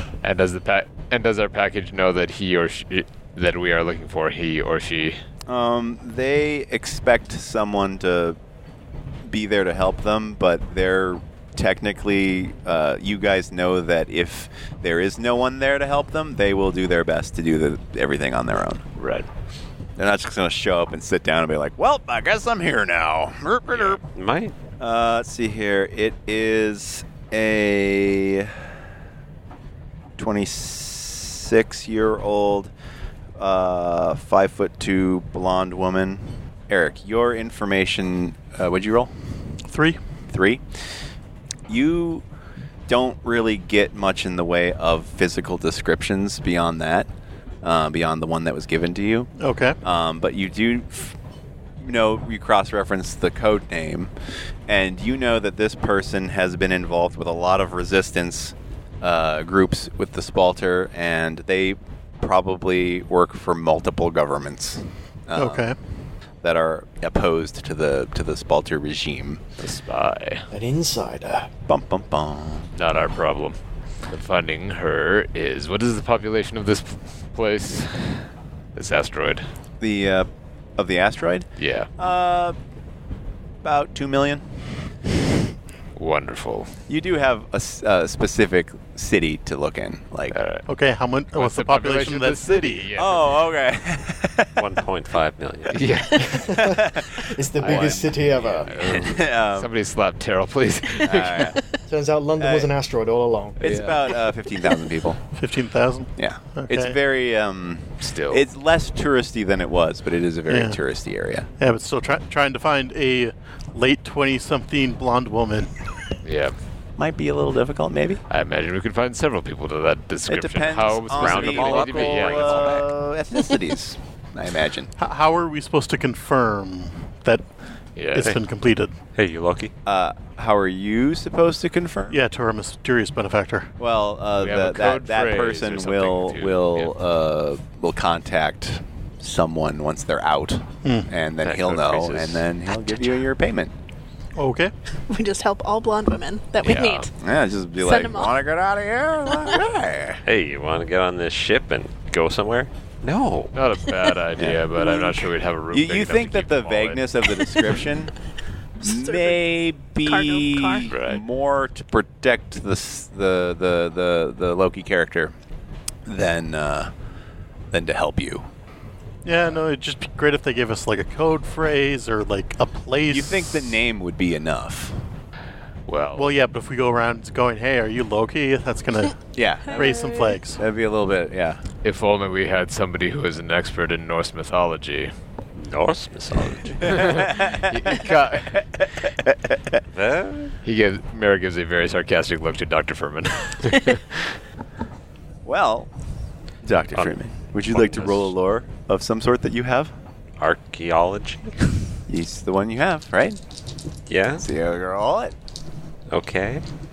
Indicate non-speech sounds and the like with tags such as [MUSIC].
And does the pa- and does our package know that he or she that we are looking for he or she? Um, they expect someone to be there to help them, but they're technically, uh, you guys know that if there is no one there to help them, they will do their best to do the, everything on their own. Right. They're not just going to show up and sit down and be like, well, I guess I'm here now. Erp, erp, erp. Might. Uh, let's see here. It is a 26 year old, uh, five foot two blonde woman. Eric, your information. Uh, would you roll? Three. Three. You don't really get much in the way of physical descriptions beyond that, uh, beyond the one that was given to you. [LAUGHS] Okay. Um, but you do f- know you cross reference the code name, and you know that this person has been involved with a lot of resistance uh, groups with the Spalter, and they probably work for multiple governments. uh, okay. That are opposed to the to the Spalter regime. The spy. An insider. Bum bum bum. Not our problem. But finding her is what is the population of this p- place? This asteroid. The uh, of the asteroid. Yeah. Uh, about two million. Wonderful. You do have a, s- a specific city to look in, like. All right. Okay, how much? What's, the, population, of that city? Yeah. Oh, [LAUGHS] okay. 1.5 million. [LAUGHS] Yeah. It's the biggest city ever. [LAUGHS] Um, Somebody slap [LAUGHS] Terrell, please. alright. [LAUGHS] Turns out London was an asteroid all along. It's about uh, fifteen thousand people. [LAUGHS] Fifteen thousand. Yeah, [LAUGHS] Okay. it's very um, Still. It's less touristy than it was, but it is a very Yeah. touristy area. Yeah, but still try- trying to find a late twenty-something blonde woman. [LAUGHS] yeah. Might be a little difficult, maybe. I imagine we could find several people to that It description. depends How on the specific they need to local be. Yeah, it's- [LAUGHS] uh, ethnicities, I imagine. H- how are we supposed to confirm that yeah. it's been completed? Hey, you lucky? Uh, how are you supposed to confirm? Yeah, to our mysterious benefactor. Well, uh, We have a the, that code that phrase or person something will to- will yeah. uh, will contact someone once they're out, Hmm. and then That he'll code know, phrase is- and then [LAUGHS] he'll give you your payment. Okay. We just help all blonde women that we Yeah. need. Yeah, just be Send like, them off. want to get out [LAUGHS] of here? Hey, you want to get on this ship and go somewhere? no. Not a bad idea, but I'm not sure we'd have a room. You, big you enough think to that keep the them all in. vagueness [LAUGHS] of the description Sort of may be cargo car. Right. more to protect the s- the the the, the Loki character than uh, than to help you. Yeah, no, it'd just be great if they gave us like a code phrase or like a place. You think the name would be enough? Well, Well, yeah, but if we go around going, "Hey, are you Loki?" That's gonna Yeah, raise some flags. that'd be a little bit. Yeah, if only we had somebody who is an expert in Norse mythology. Norse [LAUGHS] mythology. he, he ca- There? [LAUGHS] he gives Mara gives a very sarcastic look to Doctor Furman. Well, Dr. Uh, Freeman, would you like to roll a lore of some sort that you have? Archaeology? He's the one you have, right? Yeah. So you roll it. Okay.